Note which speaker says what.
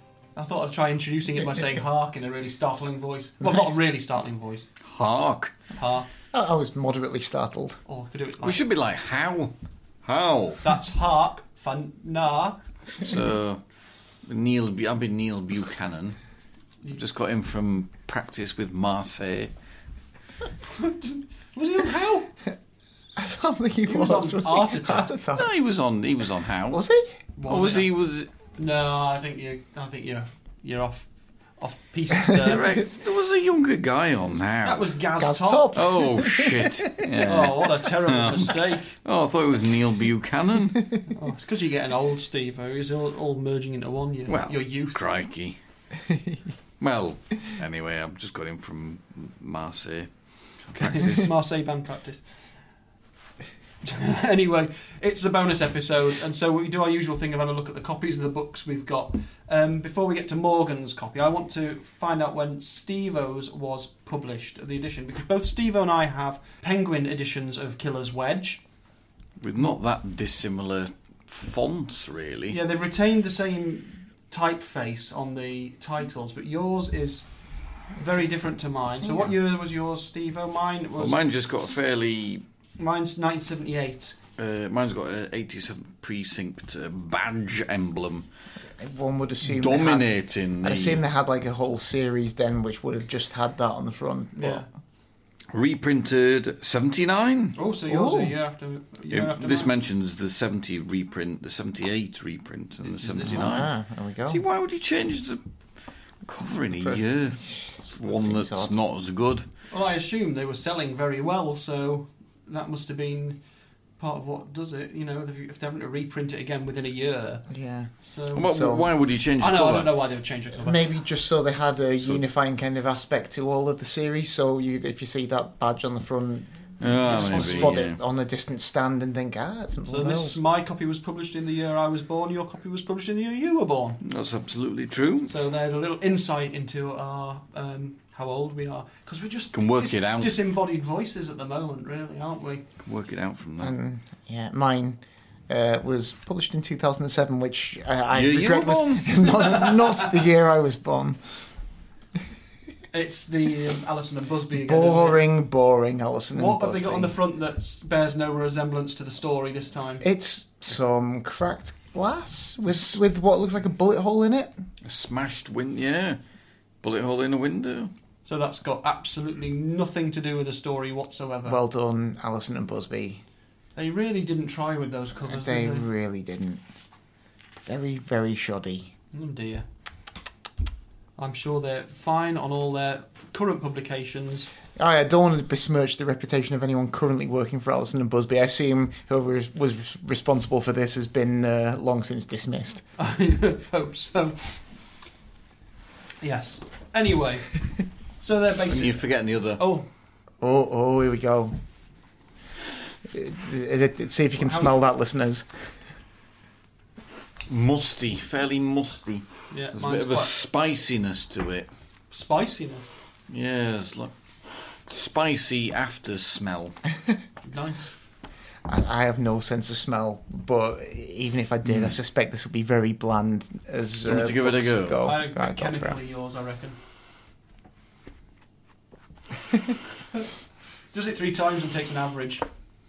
Speaker 1: I thought I'd try introducing it by saying hark in a really startling voice. Well, not a really startling voice.
Speaker 2: Hark.
Speaker 1: Hark.
Speaker 3: I I was moderately startled.
Speaker 1: Or Oh, I could do it
Speaker 2: We
Speaker 1: like,
Speaker 2: should be like, how? How?
Speaker 1: that's hark, fan, nah.
Speaker 2: So, Neil, Bu- I've been Neil Buchanan. Just got in from practice with Marseille.
Speaker 1: Was it on how?
Speaker 3: I don't think he,
Speaker 1: was
Speaker 3: was.
Speaker 1: on
Speaker 3: was
Speaker 1: Art
Speaker 3: he?
Speaker 1: Attack.
Speaker 3: Art Attack.
Speaker 2: No, he was on. He was on How.
Speaker 3: Was he?
Speaker 2: Or was he? Was
Speaker 1: No, I think you. I think you're. You're off. Off piece. There.
Speaker 2: correct? There was a younger guy on How.
Speaker 1: that was Gaz,
Speaker 3: Gaz
Speaker 1: Top.
Speaker 3: Top.
Speaker 2: Oh shit! Yeah.
Speaker 1: Oh, what a terrible mistake!
Speaker 2: Oh, I thought it was Neil Buchanan.
Speaker 1: Oh, it's because you're getting old, Steve. It's all, all merging into one. Your,
Speaker 2: Well,
Speaker 1: your youth.
Speaker 2: Crikey. Well, anyway, I've just got in from Marseille. Practice.
Speaker 1: Marseille band practice. anyway, it's a bonus episode, and so we do our usual thing of having a look at the copies of the books we've got. Um, before we get to Morgan's copy, I want to find out when Steve-O's was published, the edition, because both Steve-O and I have Penguin editions of Killer's Wedge.
Speaker 2: with not that dissimilar fonts, really.
Speaker 1: Yeah, they've retained the same typeface on the titles, but yours is very different to mine. So what year was yours, Steve-O? Mine
Speaker 2: Oh, Well,
Speaker 1: was...
Speaker 2: mine just got a fairly.
Speaker 1: Mine's 1978.
Speaker 2: Uh, mine's got a 87th precinct uh, badge emblem
Speaker 3: One would assume. they had-
Speaker 2: dominating
Speaker 3: I'd assume
Speaker 2: the
Speaker 3: they had like a whole series then, which would have just had that on the front. but-
Speaker 1: Yeah.
Speaker 2: reprinted 79.
Speaker 1: Oh, so yours
Speaker 3: Oh.
Speaker 1: a year after, a year
Speaker 2: Uh,
Speaker 1: after
Speaker 2: this
Speaker 1: mine.
Speaker 2: mentions the 70 reprint, the 78 reprint, and the
Speaker 1: Is this
Speaker 2: 79.
Speaker 3: Ah, there we go.
Speaker 2: See, why would you change the cover in a
Speaker 3: First-
Speaker 2: year?
Speaker 3: That
Speaker 2: One
Speaker 3: seems
Speaker 2: that's
Speaker 3: odd.
Speaker 2: not as good.
Speaker 1: Well, I assume they were selling very well, so that must have been part of what does it. You know, if you- if they're having to reprint it again within a year,
Speaker 3: Yeah.
Speaker 1: so
Speaker 2: Wha-
Speaker 3: So-
Speaker 2: why would you change the
Speaker 1: I know I
Speaker 2: cover?
Speaker 1: don't know why they would change the cover.
Speaker 3: Maybe just so they had a unifying kind of aspect to all of the series. So you, if you see that badge on the front,
Speaker 2: Ah,
Speaker 3: you
Speaker 2: maybe,
Speaker 3: spot
Speaker 2: yeah.
Speaker 3: it on a distant stand and think, ah, it's
Speaker 1: So this my copy was published in the year I was born. Your copy was published in the year you were born.
Speaker 2: That's absolutely true.
Speaker 1: So there's a little insight into our um, how old we are because we're just
Speaker 2: Can work it out.
Speaker 1: Disembodied voices at the moment, really, aren't we?
Speaker 2: Can work it out from that.
Speaker 3: And Um, yeah, mine uh, was published in 2007, which uh, I
Speaker 2: Year you
Speaker 3: regret
Speaker 2: were
Speaker 3: was not, not the year I was born.
Speaker 1: It's the um, Alison and Busby again. isn't it?
Speaker 3: Boring, boring, Alison.
Speaker 1: What
Speaker 3: and
Speaker 1: have they got on the
Speaker 3: Busby.
Speaker 1: front that s- bears no resemblance to the story this time?
Speaker 3: It's some cracked glass with with what looks like a bullet hole in it.
Speaker 2: A smashed wind, yeah. Bullet hole in a window.
Speaker 1: So that's got absolutely nothing to do with the story whatsoever.
Speaker 3: Well done, Alison and Busby.
Speaker 1: they really didn't try with those covers,
Speaker 3: They
Speaker 1: did they?
Speaker 3: really didn't. Very, very shoddy.
Speaker 1: Oh dear. I'm sure they're fine on all their current publications.
Speaker 3: I I don't want to besmirch the reputation of anyone currently working for Alison and Busby. I assume whoever is- was responsible for this has been uh, long since dismissed.
Speaker 1: I hope so. Yes. Anyway, so they're
Speaker 2: And you're
Speaker 1: basically.
Speaker 2: forgetting the other.
Speaker 1: Oh,
Speaker 3: Oh, oh, here we go. It- it- it- See if you can
Speaker 1: How's-
Speaker 3: smell that, listeners.
Speaker 2: Musty, fairly musty.
Speaker 1: yeah,
Speaker 2: There's a bit
Speaker 1: mine's
Speaker 2: of a
Speaker 1: quite
Speaker 2: spiciness to it.
Speaker 1: spiciness.
Speaker 2: Yeah, it's like spicy after smell.
Speaker 1: Nice.
Speaker 3: I, I have no sense of smell, but even if I did, I suspect this would be very bland. As uh,
Speaker 2: Want me to give it a
Speaker 3: books
Speaker 2: go?
Speaker 3: go.
Speaker 1: I,
Speaker 3: Right, Uh, go for it.
Speaker 1: chemically yours, I reckon. Does it three times and takes an average.